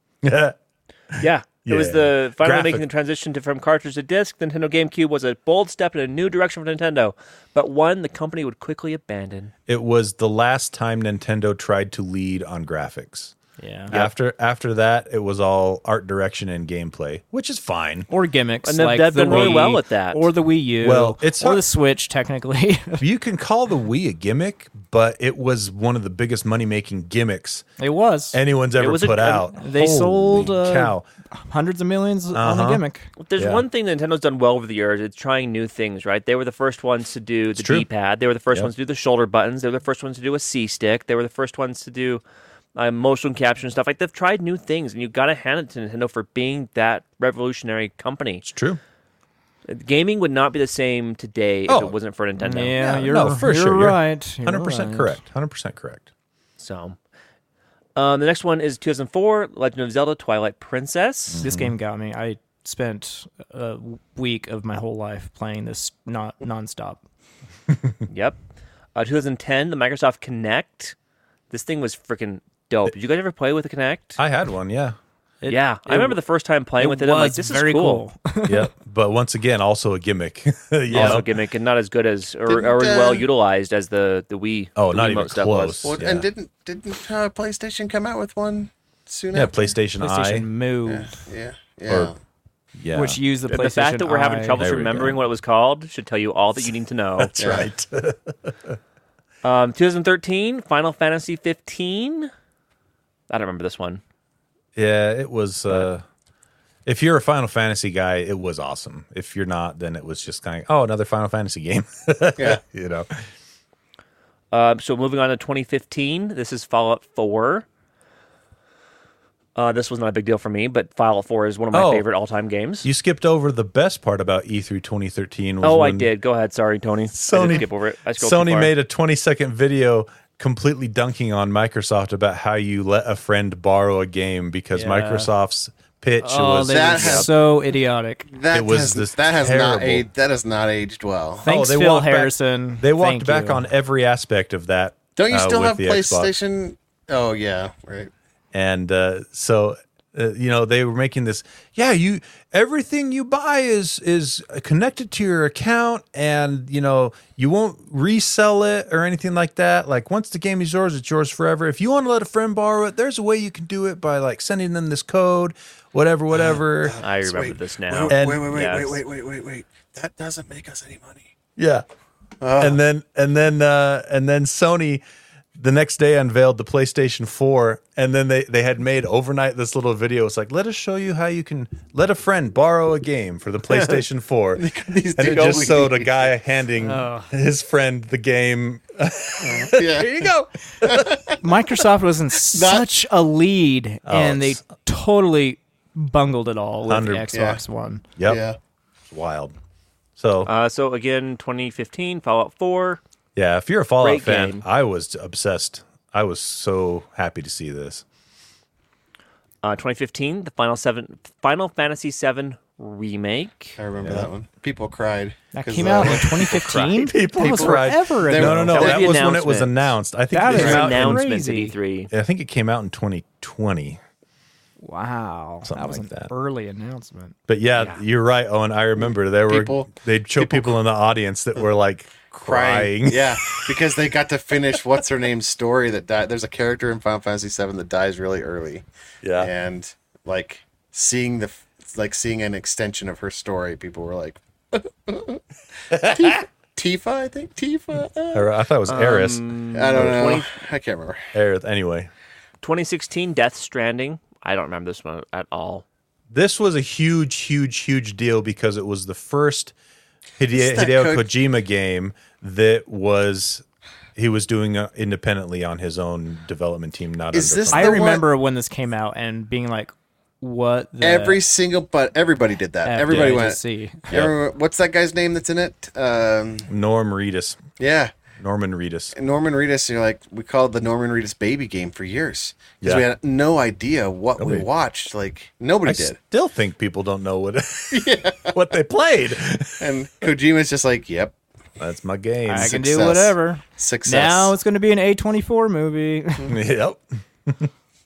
Yeah. It was Yeah. the finally Graphic- making the transition to, from cartridge to disc. The Nintendo GameCube was a bold step in a new direction for Nintendo, but one the company would quickly abandon. It was the last time Nintendo tried to lead on graphics. Yeah. After after that, it was all art direction and gameplay, which is fine. Or gimmicks. And they've- like they've the done really Wii, well at that. Or the Wii U. Well, it's or not- the Switch, technically. You can call the Wii a gimmick, but it was one of the biggest money making gimmicks it was. anyone's ever was a- put a- out. they Holy sold, uh, cow. Hundreds of 1000000s on Uh-huh. the gimmick. There's Yeah. one thing that Nintendo's done well over the years. It's trying new things, right? They were the first ones to do the true. D-pad. They were the first Yep. ones to do the shoulder buttons. They were the first ones to do a C-stick. They were the first ones to do uh, motion capture and stuff. Like they've tried new things, and you've got to hand it to Nintendo for being that revolutionary company. It's true. Gaming would not be the same today if Oh. it wasn't for Nintendo. Yeah, Yeah, you're, no, for you're sure. You're right. You're 100% right. correct. 100% correct. So, um, the next one is 2004 Legend of Zelda Twilight Princess. This game got me. I spent a week of my whole life playing this non nonstop. Mm. Yep. Uh, 2010, the Microsoft Connect. This thing was freaking dope. Did you guys ever play with the Connect? I had one, yeah. yeah. I remember the first time playing with it. I'm like, this is cool. yeah. But once again, also a gimmick. you Also know? gimmick and not as good as or, Didn't, or as well uh, utilized as the the Wii. Oh, the not Wiimote even stuff was. close. Well, Yeah. And didn't didn't uh, PlayStation come out with one soon? Yeah, after? PlayStation, PlayStation Move, Yeah, yeah. Or- I. Yeah. which used the The, PlayStation. fact that we're having I. trouble There we remembering go. what it was called should tell you all that you need to know. That's right. um, 2013, Final Fantasy 15. I don't remember this one. Yeah, it was. Uh, if you're a Final Fantasy guy, it was awesome. If you're not, then it was just kind of oh, another Final Fantasy game. Yeah. you know. Um, so moving on to 2015, this is Fallout 4. Uh, this was not a big deal for me, but Fallout 4 is one of my Oh. favorite all-time games. You skipped over the best part about E E3 2013. Was oh, I when did. Go ahead. Sorry, Tony. I did Sony skip over it. I scrolled too Sony far. made a 20 second video completely dunking on Microsoft about how you let a friend borrow a game because Yeah. Microsoft's pitch Oh, was they That were has- so idiotic. That It was has, this that has terrible- not aged, that has not aged well. Thanks, Oh, they Phil walked back- Harrison. They walked Thank back you. on every aspect of that. Don't you uh, still with have the Xbox. PlayStation? Oh yeah, right. And uh, so, uh, you know, they were making this. Yeah, you everything you buy is is connected to your account, and you know you won't resell it or anything like that. Like once the game is yours, it's yours forever. If you want to let a friend borrow it, there's a way you can do it by like sending them this code, whatever, Oh, whatever. I remember this now. And- yeah, it's- wait, wait, wait. That doesn't make us any money. Yeah. Ah. And then and then uh, and then Sony the next day unveiled the PlayStation 4 and then they they had made overnight this little video it's like let us show you how you can let a friend borrow a game for the PlayStation 4 and These it dudes- just showed a guy handing his friend the game Yeah. here you go Microsoft was in such a lead, and they it's- totally bungled it all with the 100 Xbox One. yep Yeah. it's wild so Uh, so again, 2015, Fallout 4. yeah if you're a Fallout great fan game. I was obsessed I was so happy to see this Uh, 2015, the final seven, Final Fantasy 7 remake. I remember that one. People cried. That 'cause, came uh, out in 2015. people that was cried. forever ago. They no no no That was that was the when it was announcement. announced I think it That is came There's an out in announcement crazy. at E3. I think it came out in 2020. Wow, Something that was like an that. early announcement. But yeah, you're right, Owen. I remember there were People- they'd show people, in the audience that were like crying. yeah, because they got to finish what's her name's story that died. There's a character in Final Fantasy VII that dies really early, Yeah. and like seeing the like seeing an extension of her story, people were like, Tifa, Tifa, I think Tifa. uh, Or I thought it was Eris. I don't know. twenty- I can't remember. Aerith. Anyway, 2016, Death Stranding. I don't remember this one at all. this was a huge, huge, huge deal because it was the first Hide- It's that Hideo Ko- Kojima game that was he was doing uh, independently on his own development team. Not Is under this- Konami. I the one- remember when this came out and being like, "What the Every single but everybody did that. F everybody did I went. just see?" everyone- what's that guy's name that's in it? Um, Norm Reedus, yeah, Norman Reedus. Norman Reedus, you're like we called the Norman Reedus baby game for years because Yeah. we had no idea what we Nobody- watched. Like nobody I did, still think people don't know what what they played. and Kojima's just like, "Yep, That's my game. I can do Success. whatever. success." Now it's going to be an A24 movie. yep.